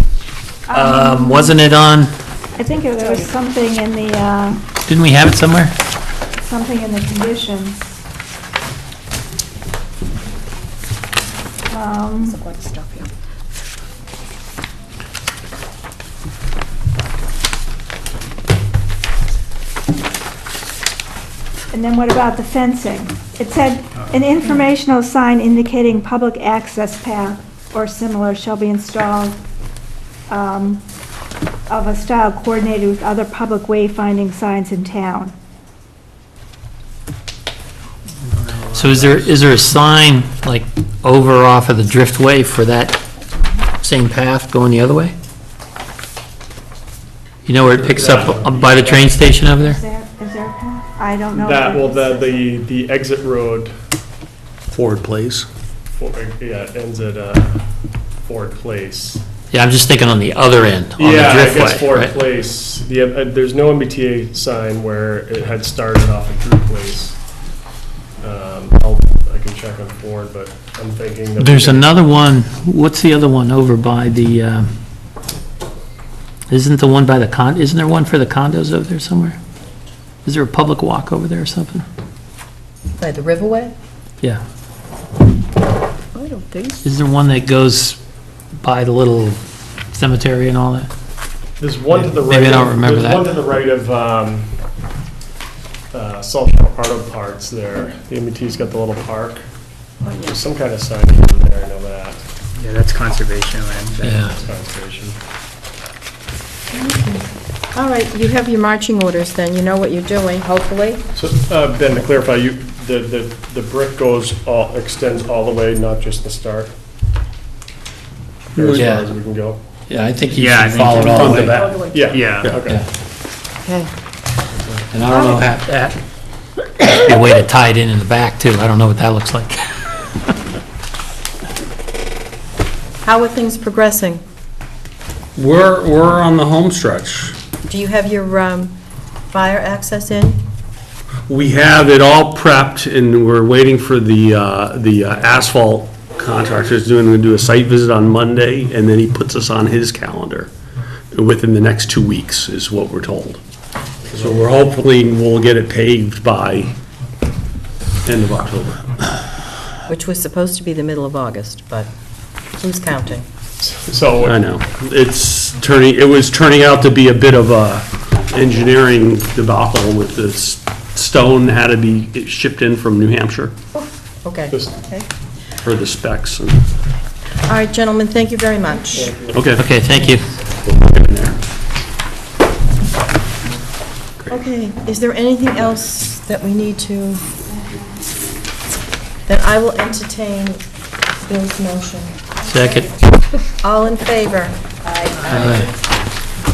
Um, wasn't it on, I think there was something in the, uh, didn't we have it somewhere? something in the conditions. Um, And then what about the fencing? It said, "An informational sign indicating public access path or similar shall be installed um, of a style coordinated with other public wayfinding signs in town." So is there, is there a sign, like, over off of the driftway for that same path going the other way? You know where it picks up by the train station over Is there? there, is there a path? I don't know. That, if well, the, there is. the, the exit road, Forward, please. for- yeah, ends at, uh, Ford Place. Yeah, I'm just thinking on the other end, on the Yeah, I guess driftway, Ford right? Place, the, uh, there's no MBTA sign where it had started off at Drew Place. Um, I'll, I can check on Ford, but I'm thinking that. There's another one, what's the other one over by the, uh, isn't the one by the con, isn't there one for the condos over there somewhere? Is there a public walk over there or something? By the Riverway? Yeah. I don't think so. Is there one that goes by the little cemetery and all that? There's one to the right. Maybe I don't of- remember that. There's one to the right of, um, uh, South Shore Auto Parts there. The MBT's got the little park. There's some kind of sign over there, I know that. Yeah, that's conservation land. Yeah. It's conservation. All right, you have your marching orders then, you know what you're doing, hopefully. So, uh, Ben, to clarify, you, the, the, the brick goes all, extends all the way, not just the start? Or as Yeah. far as we can go? Yeah, I think Yeah, I think it all the way. That- Yeah. Yeah. Okay. Okay. And I don't know how, that, be a way to tie it in in the back too. I don't know what that looks like. How are things progressing? We're, we're on the home stretch. Do you have your um, fire access in? We have it all prepped, and we're waiting for the, uh, the uh, asphalt contractor's doing, gonna do a site visit on Monday, and then he puts us on his calendar within the next two weeks, is what we're told. So we're hopefully, we'll get it paved by end of October. Which was supposed to be the middle of August, but who's counting? I So, know, it's turning, it was turning out to be a bit of a engineering debacle with this stone had to be shipped in from New Hampshire Okay. just, for the specs, and, All right, gentlemen, thank you very much. okay. Okay, thank you. Okay, is there anything else that we need to, that I will entertain Bill's motion? Second. All in favor? Can